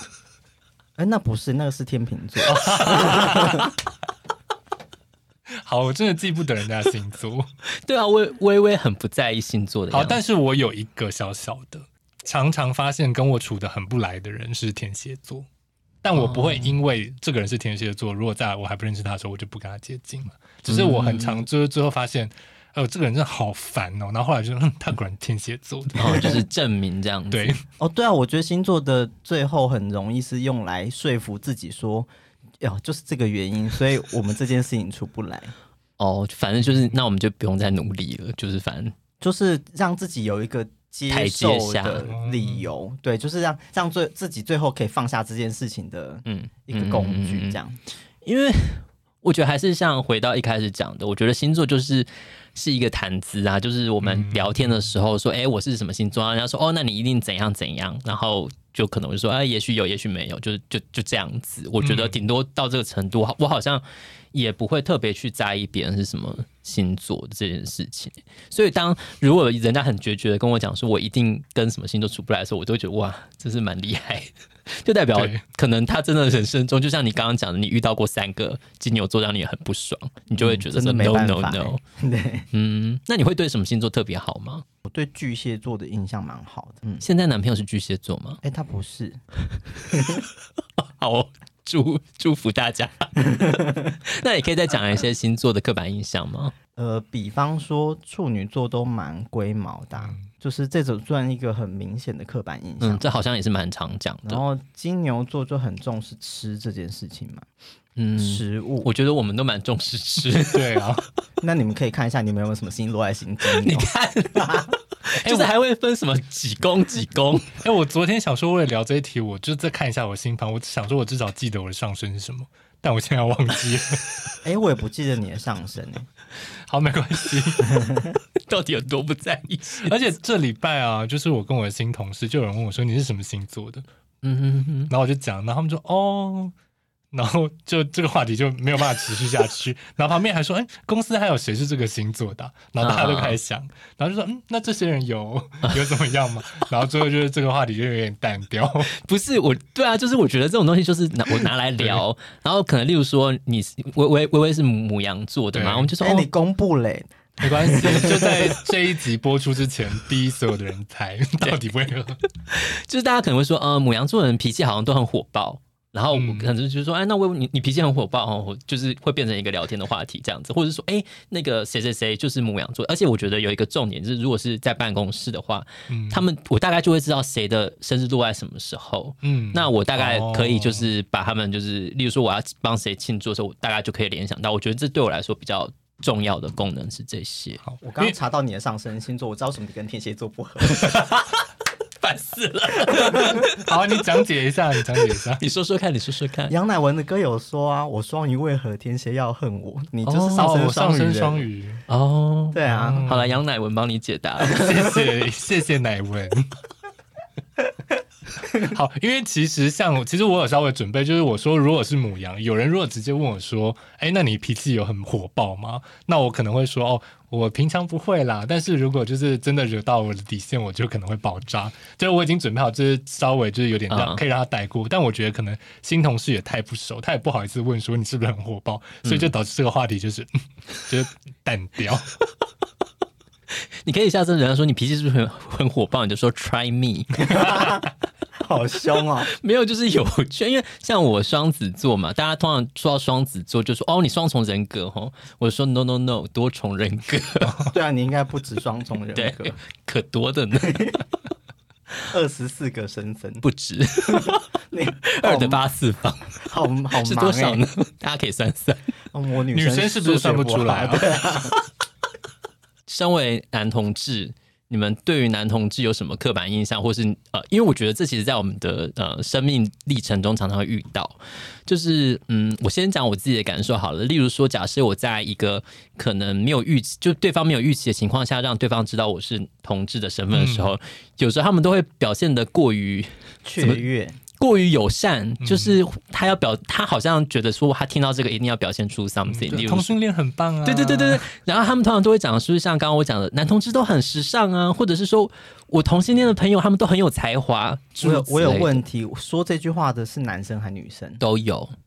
哎、那不是，那个是天秤座。哦好，我真的记不得人家的星 座。对啊，微微微很不在意星座的样好，子。但是我有一个小小的，常常发现跟我处的很不来的人是天蝎座，但我不会因为这个人是天蝎座，如果在我还不认识他的时候，我就不跟他接近了。只是我很常就是最后发现，呃，这个人真的好烦哦。然后后来就，嗯，他果然天蝎座的，然 后哦就是证明这样子。对，哦，对啊，我觉得星座的最后很容易是用来说服自己说，哟、就是这个原因，所以我们这件事情出不来，哦，反正就是那我们就不用再努力了，就是反正就是让自己有一个接台受阶下的理由，对，就是让让最自己最后可以放下这件事情的嗯一个工具，嗯嗯嗯嗯这样。 因为我觉得还是像回到一开始讲的，我觉得星座就是是一个谈资啊，就是我们聊天的时候说，哎、我是什么星座啊？人家说，哦，那你一定怎样怎样，然后就可能会说，哎、也许有，也许没有，就是就就这样子。我觉得顶多到这个程度，我好像也不会特别去在意别人是什么星座这件事情。所以当如果人家很决绝的跟我讲说，我一定跟什么星座处不来的时候，我都会觉得哇，真是蛮厉害。就代表对可能他真的人生中，就像你刚刚讲的，你遇到过三个金牛座让你很不爽，你就会觉得嗯真说的没 no 办 no 法、欸 no。对，嗯，那你会对什么星座特别好吗？我对巨蟹座的印象蛮好的。嗯，现在男朋友是巨蟹座吗？哎，他不是， 好哦，祝祝福大家。 那你可以再讲一些星座的刻板印象吗？呃，比方说处女座都蛮龟毛的啊、就是这种算一个很明显的刻板印象。嗯，这好像也是蛮常讲然的。后金牛座就很重视吃这件事情嘛，嗯，食物。我觉得我们都蛮重视吃。 对啊，那你们可以看一下你们有没有什么星座爱心金你牛？看 啦，就是哎还会分什么几公几公，哎、我昨天想说为了聊这一题，我就再看一下我星盘，我想说我至少记得我的上升是什么，但我现在忘记了。 哎、我也不记得你的上升哎、好，没关系。 到底有多不在意？而且这礼拜啊，就是我跟我的新同事，就有人问我说你是什么星座的，嗯哼哼，然后我就讲，然后他们说哦，然后就这个话题就没有办法持续下去。 然后旁边还说，哎，公司还有谁是这个星座的啊、然后大家都开始想，然后就说，嗯，那这些人有有怎么样吗？然后最后就是这个话题就有点淡掉。不是我，对啊，就是我觉得这种东西就是 拿我拿来聊，然后可能例如说你是微微微微是母羊座的嘛，对我们就说哎、你哦，公布嘞、没关系，就在这一集播出之前，逼所有的人猜到底为何。就是大家可能会说，呃，母羊座的人脾气好像都很火爆。然后我嗯可能就是说，哎，那我你你脾气很火爆哦，就是会变成一个聊天的话题这样子，或者是说，哎，那个谁谁谁就是母羊座，而且我觉得有一个重点就是，如果是在办公室的话，嗯他们我大概就会知道谁的生日落在什么时候，嗯那我大概哦可以就是把他们就是，例如说我要帮谁庆祝的时候，我大概就可以联想到。我觉得这对我来说比较重要的功能是这些。好，我刚因刚为查到你的上升星座，我知道什么跟天蝎座不合。烦死了！好，你讲解一下，你讲解一 下。你说说看，你说说看。杨乃文的歌有说啊，我双鱼为何天蝎要恨我？你就哦是上哦升我上双鱼人、升双鱼，哦，对啊，好了，杨乃文帮你解答。谢谢谢谢乃文。好，因为其实像我其实我有稍微准备，就是我说如果是母羊，有人如果直接问我说，哎、那你脾气有很火爆吗？那我可能会说，哦，我平常不会啦，但是如果就是真的惹到我的底线，我就可能会爆炸。就是我已经准备好，就是稍微就是有点让、嗯可以让他带过，但我觉得可能新同事也太不熟，他也不好意思问说你是不是很火爆，所以就导致这个话题就是嗯就是淡掉。你可以下次人家说你脾气是不是很很火爆，你就说 try me。 好凶哦！没有，就是有趣，因为像我双子座嘛，大家通常说到双子座就说哦，你双重人格哦。我说 no no no，多重人格对啊，你应该不止双重 人对格，可多的呢，二十四个身份，不止哦你二的八次方。好好忙、欸、是多少呢？ 大家可以算算。嗯？我女女生是不数是学算不出来、好啊？身为男同志，你们对于男同志有什么刻板印象，或是呃，因为我觉得这其实，在我们的呃生命历程中常常会遇到。就是嗯，我先讲我自己的感受好了。例如说，假设我在一个可能没有预期，就对方没有预期的情况下，让对方知道我是同志的身份的时候，有时候他们都会表现的过于雀跃，过于友善，就是他要表，他好像觉得说他听到这个一定要表现出 something，、就例如同说性恋很棒啊！对对对对对，然后他们通常都会讲，是不是像刚刚我讲的，男同志都很时尚啊，或者是说我同性恋的朋友他们都很有才华，我有诸我如有此类的问题，说这句话的是男生还女生？都有，